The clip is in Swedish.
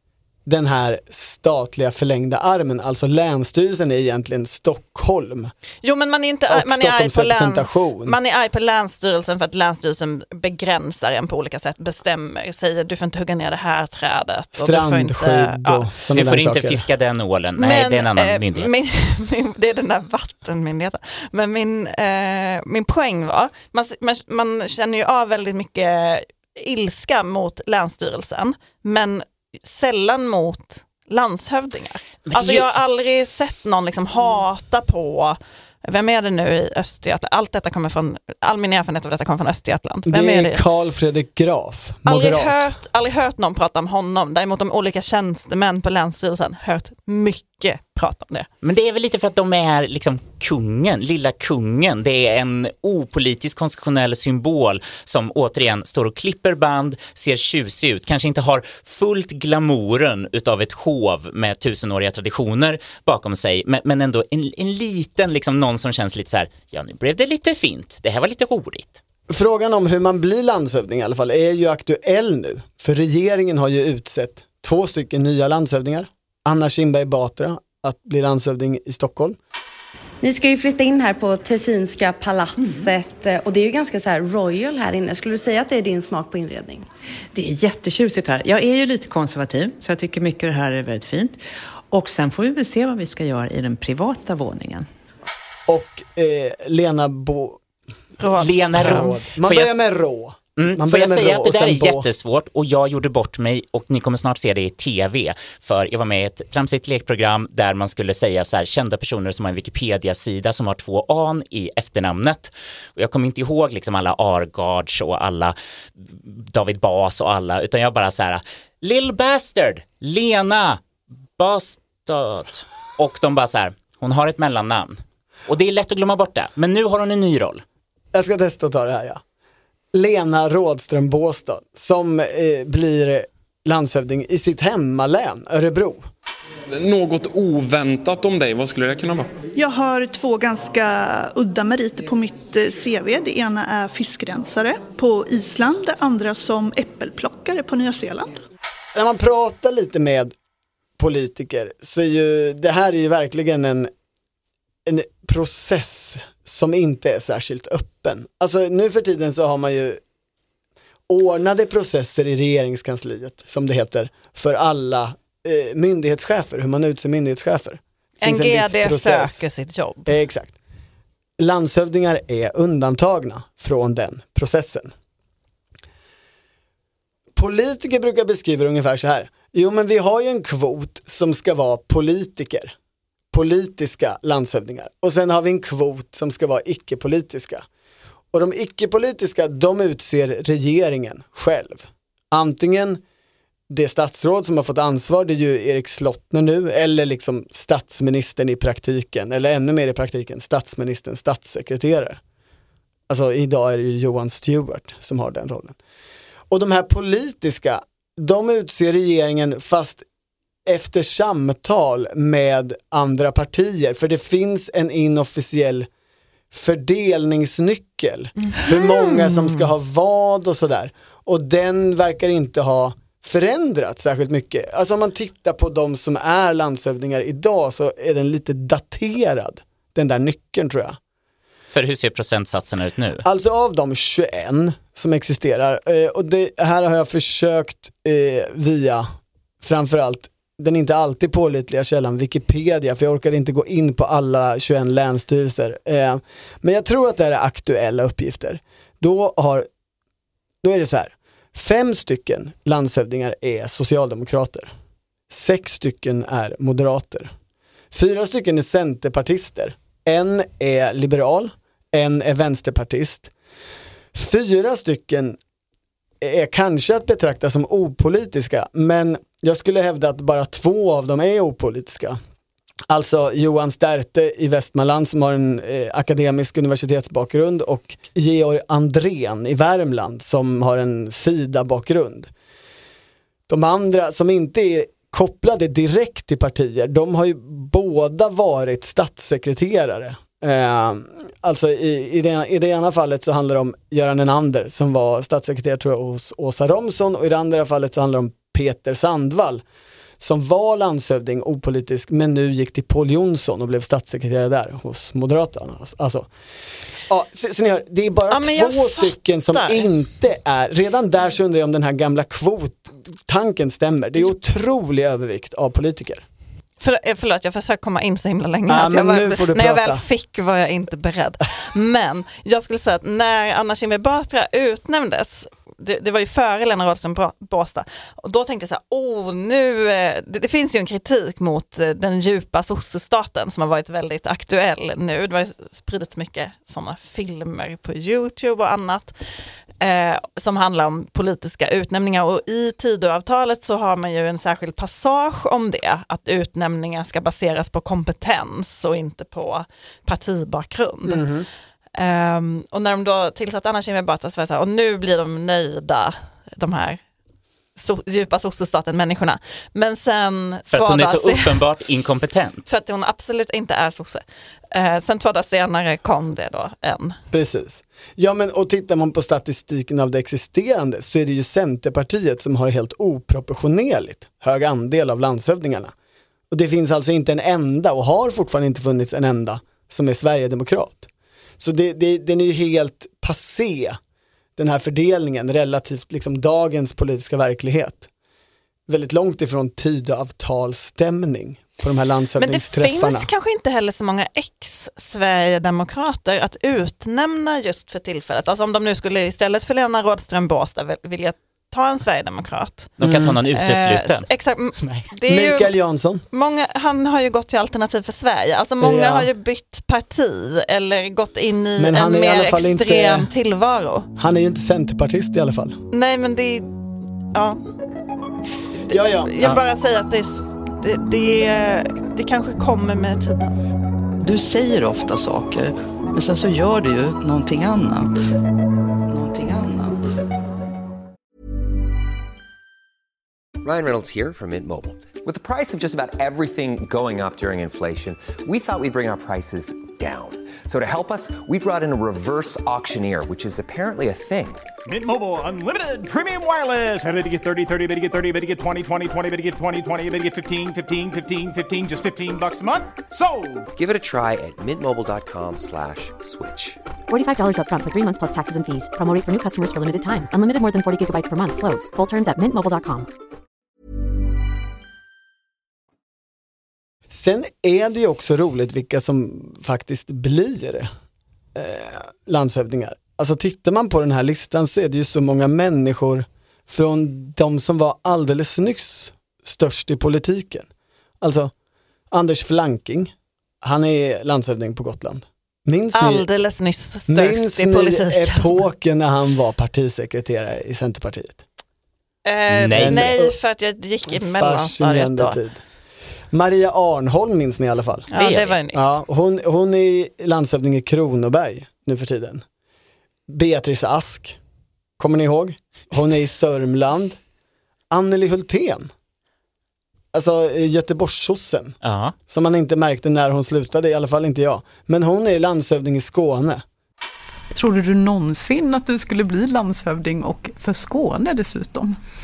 den här statliga förlängda armen, alltså länsstyrelsen är egentligen Stockholm jo men man är inte och man är arg på län, representation. Man är arg på Länsstyrelsen för att Länsstyrelsen begränsar en på olika sätt, bestämmer, säger du får inte hugga ner det här trädet. och du får inte- Strandskydd ja. Du får inte fiska den ålen. Nej, det är en annan eh, myndighet. Min, min, det är den där vattenmyndigheten. Men min, eh, min poäng var, man, man, man känner ju av väldigt mycket ilska mot Länsstyrelsen, men sällan mot landshövdingar. Det Alltså jag har aldrig sett någon liksom hata på vem är det nu i Östergötland? Allt detta kommer från, all min erfarenhet av detta kommer från Östergötland. Vem det är är? Carl Fredrik Graf, Aldrig moderat. hört, aldrig hört någon prata om honom, däremot om olika tjänstemän på Länsstyrelsen, hört mycket mycket prat om det. Men det är väl lite för att de är liksom kungen, lilla kungen. Det är en opolitisk konstitutionell symbol som återigen står och klipper band, ser tjusig ut, kanske inte har fullt glamouren utav ett hov med tusenåriga traditioner bakom sig, men, men ändå en, en liten, liksom någon som känns lite så här, ja nu blev det lite fint, det här var lite roligt. Frågan om hur man blir landshövding i alla fall är ju aktuell nu. För regeringen har ju utsett två stycken nya landshövdingar. Anna Kinberg Batra att bli landshövding i Stockholm. Ni ska ju flytta in här på Tessinska palatset mm. och det är ju ganska så här royal här inne. Skulle du säga att det är din smak på inredning? Det är jättetjusigt här. Jag är ju lite konservativ så jag tycker mycket det här är väldigt fint. Och sen får vi väl se vad vi ska göra i den privata våningen. Och eh, Lena Bo... Lena Rå. Man börjar med Rå. Mm, Man får jag säga att det där är bo. jättesvårt och jag gjorde bort mig och ni kommer snart se det i tv. För jag var med i ett tramsigt lekprogram där man skulle säga så här kända personer som har en Wikipedia-sida som har två an i efternamnet. Och jag kommer inte ihåg liksom alla Argards och alla David Bas och alla utan jag bara så här Lill Bastard, Lena Bastard och de bara så här hon har ett mellannamn. Och det är lätt att glömma bort det, men nu har hon en ny roll. Jag ska testa att ta det här ja. Lena Rådström Båstad som eh, blir landshövding i sitt hemmalän, Örebro. Något oväntat om dig, vad skulle det kunna vara? Jag har två ganska udda meriter på mitt eh, CV. Det ena är fiskrensare på Island, det andra som äppelplockare på Nya Zeeland. När man pratar lite med politiker så är ju det här är ju verkligen en, en process som inte är särskilt öppen. Alltså nu för tiden så har man ju ordnade processer i regeringskansliet, som det heter, för alla eh, myndighetschefer, hur man utser myndighetschefer. En GD process. söker sitt jobb. Eh, exakt. Landshövdingar är undantagna från den processen. Politiker brukar beskriva det ungefär så här. Jo men vi har ju en kvot som ska vara politiker. Politiska landshövdingar. Och sen har vi en kvot som ska vara icke-politiska. Och de icke-politiska, de utser regeringen själv. Antingen det statsråd som har fått ansvar, det är ju Erik Slottner nu, eller liksom statsministern i praktiken, eller ännu mer i praktiken, statsministerns statssekreterare. Alltså idag är det ju Johan Stewart som har den rollen. Och de här politiska, de utser regeringen fast efter samtal med andra partier, för det finns en inofficiell fördelningsnyckel. Hur många som ska ha vad och sådär. Och den verkar inte ha förändrats särskilt mycket. Alltså om man tittar på de som är landshövdingar idag så är den lite daterad. Den där nyckeln tror jag. För hur ser procentsatserna ut nu? Alltså av de 21 som existerar, eh, och det här har jag försökt eh, via framförallt den inte alltid pålitliga källan Wikipedia, för jag orkade inte gå in på alla 21 länsstyrelser. Eh, men jag tror att det här är aktuella uppgifter. Då, har, då är det så här, fem stycken landshövdingar är socialdemokrater. Sex stycken är moderater. Fyra stycken är centerpartister. En är liberal, en är vänsterpartist. Fyra stycken är kanske att betrakta som opolitiska, men jag skulle hävda att bara två av dem är opolitiska. Alltså Johan Sterte i Västmanland som har en eh, akademisk universitetsbakgrund och Georg Andrén i Värmland som har en SIDA-bakgrund. De andra som inte är kopplade direkt till partier, de har ju båda varit statssekreterare. Eh, alltså i, i, det, i det ena fallet så handlar det om Göran Enander som var statssekreterare tror jag, hos Åsa Romson och i det andra fallet så handlar det om Peter Sandvall som var landshövding opolitisk men nu gick till Paul Jonsson och blev statssekreterare där hos Moderaterna. Alltså, ja, så, så ni hör, det är bara Ja, två stycken som inte är, redan där så undrar jag om den här gamla kvottanken stämmer. Det är otrolig övervikt av politiker. För, eh, förlåt, jag försöker komma in så himla länge. Att jag var, när jag prata. väl fick var jag inte beredd. Men jag skulle säga att när Anna Kinberg Batra utnämndes, det, det var ju före Lena Rådström Båstad. Och då tänkte jag så här, oh nu, eh, det, det finns ju en kritik mot eh, den djupa sossestaten som har varit väldigt aktuell nu. Det har spridits mycket sådana filmer på YouTube och annat eh, som handlar om politiska utnämningar. Och i Tidöavtalet så har man ju en särskild passage om det, att utnämningar ska baseras på kompetens och inte på partibakgrund. Ehm, och när de då tillsatte Anna Kinberg Batra så var det så här, och nu blir de nöjda, de här so djupa sossestaten-människorna. Men sen För att hon är så sen- uppenbart inkompetent. för att hon absolut inte är sosse. Eh, sen två dagar senare kom det då en. Precis. Ja men och tittar man på statistiken av det existerande så är det ju Centerpartiet som har helt oproportionerligt hög andel av landshövdingarna. Och det finns alltså inte en enda och har fortfarande inte funnits en enda som är Sverigedemokrat. Så det, det, den är ju helt passé, den här fördelningen relativt liksom dagens politiska verklighet. Väldigt långt ifrån Tidöavtalsstämning på de här Men det landshövdingsträffarna. finns kanske inte heller så många ex-sverigedemokrater att utnämna just för tillfället. Alltså om de nu skulle istället för Lena Rådström Båstad vilja ta en sverigedemokrat. De kan ta någon Eh, utesluten. s- exakt, Nej. det är ju Mikael Jansson. många, han har ju gått till Alternativ för Sverige, alltså många Ja. har ju bytt parti eller gått in i Men en i mer fall extrem inte- tillvaro. Han är ju inte centerpartist i alla fall. Nej men det är, ja, Ja, ja. jag bara säger att det, är det, det, det kanske kommer med tiden. Du säger ofta saker, men sen så gör du ju. Någonting annat. Ryan Reynolds here from Mint Mobile. With the price of just about everything going up during inflation, we thought we'd bring our prices down. So to help us, we brought in a reverse auctioneer, which is apparently a thing. Mint Mobile unlimited premium wireless. Ready to get 30, 30, bit to get 30, bit to get 20, 20, 20, bit to get 20, 20, bit to get 15, 15, 15, 15 just 15 bucks a month. So, Give it a try at mintmobile.com slash switch. $45 upfront for three months plus taxes and fees. Promo rate for new customers for limited time. Unlimited more than 40 gigabytes per month. Slows. Full terms at mintmobile.com. Sen är det ju också roligt vilka som faktiskt blir eh, landshövdingar. Alltså tittar man på den här listan så är det ju så många människor från de som var alldeles nyss störst i politiken. Alltså Anders Flanking, han är landshövding på Gotland. Minns ni, Alldeles nyss minns störst i ni politiken. epoken när han var partisekreterare i Centerpartiet? Eh, Nej. nej. för att jag gick i mellanstadiet då. tid. Maria Arnholm minns ni i alla fall. Ja, Det var ju nyss. Ja, hon, hon är landshövding i Kronoberg nu för tiden. Beatrice Ask, kommer ni ihåg? Hon är i Sörmland. Anneli Hultén, alltså eh, Göteborgssossen, Ja. som man inte märkte när hon slutade, i alla fall inte jag. Men hon är landshövding i Skåne. Trodde du någonsin att du skulle bli landshövding och för Skåne dessutom?